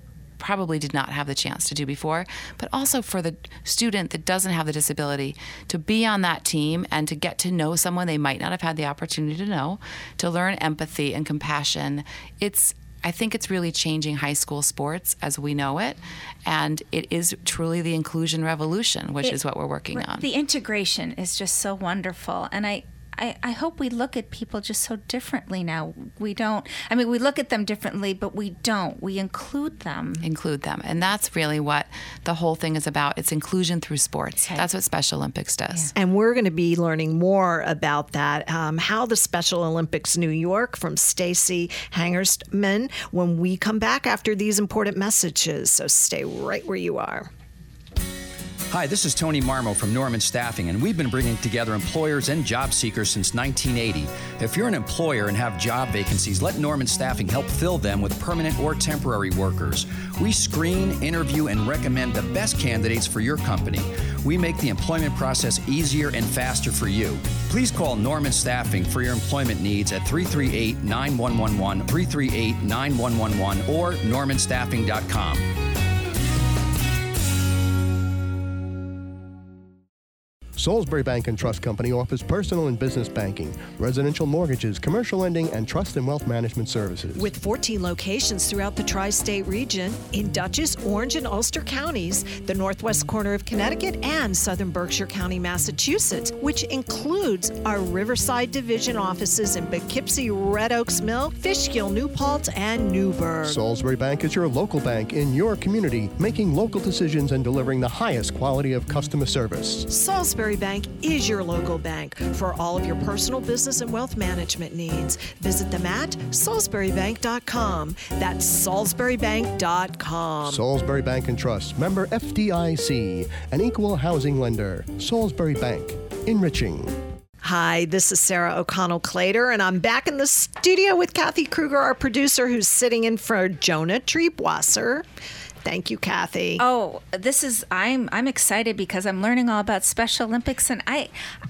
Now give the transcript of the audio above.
probably did not have the chance to do before, but also for the student that doesn't have the disability to be on that team and to get to know someone they might not have had the opportunity to know, to learn empathy and compassion. It's I think it's really changing high school sports as we know it, and it is truly the inclusion revolution, which It- is what we're working on. The integration is just so wonderful. And I, I, I hope we look at people just so differently now. We don't, I mean, we look at them differently, but we don't. We include them. include them. And that's really what the whole thing is about. It's inclusion through sports. Okay. That's what Special Olympics does. And we're going to be learning more about that, um, how the Special Olympics New York from Stacy Hangerstman when we come back after these important messages. So stay right where you are. Hi, this is Tony Marmo from Norman Staffing, and we've been bringing together employers and job seekers since 1980. If you're an employer and have job vacancies, let Norman Staffing help fill them with permanent or temporary workers. We screen, interview, and recommend the best candidates for your company. We make the employment process easier and faster for you. Please call Norman Staffing for your employment needs at 338 9111, 338 9111, or normanstaffing.com. Salisbury Bank and Trust Company offers personal and business banking, residential mortgages, commercial lending, and trust and wealth management services. With 14 locations throughout the tri state region in Dutchess, Orange, and Ulster counties, the northwest corner of Connecticut, and southern Berkshire County, Massachusetts, which includes our Riverside Division offices in Poughkeepsie, Red Oaks Mill, Fishkill, New Paltz, and Newburgh. Salisbury Bank is your local bank in your community, making local decisions and delivering the highest quality of customer service. Salisbury Bank is your local bank for all of your personal business and wealth management needs. Visit them at salisburybank.com. That's salisburybank.com. Salisbury Bank and Trust, member FDIC, an equal housing lender. Salisbury Bank, enriching. Hi, this is Sarah O'Connell Clater, and I'm back in the studio with Kathy Kruger, our producer, who's sitting in for Jonah Triebwasser. Thank you, Kathy. Oh, this is I'm I'm excited because I'm learning all about Special Olympics and I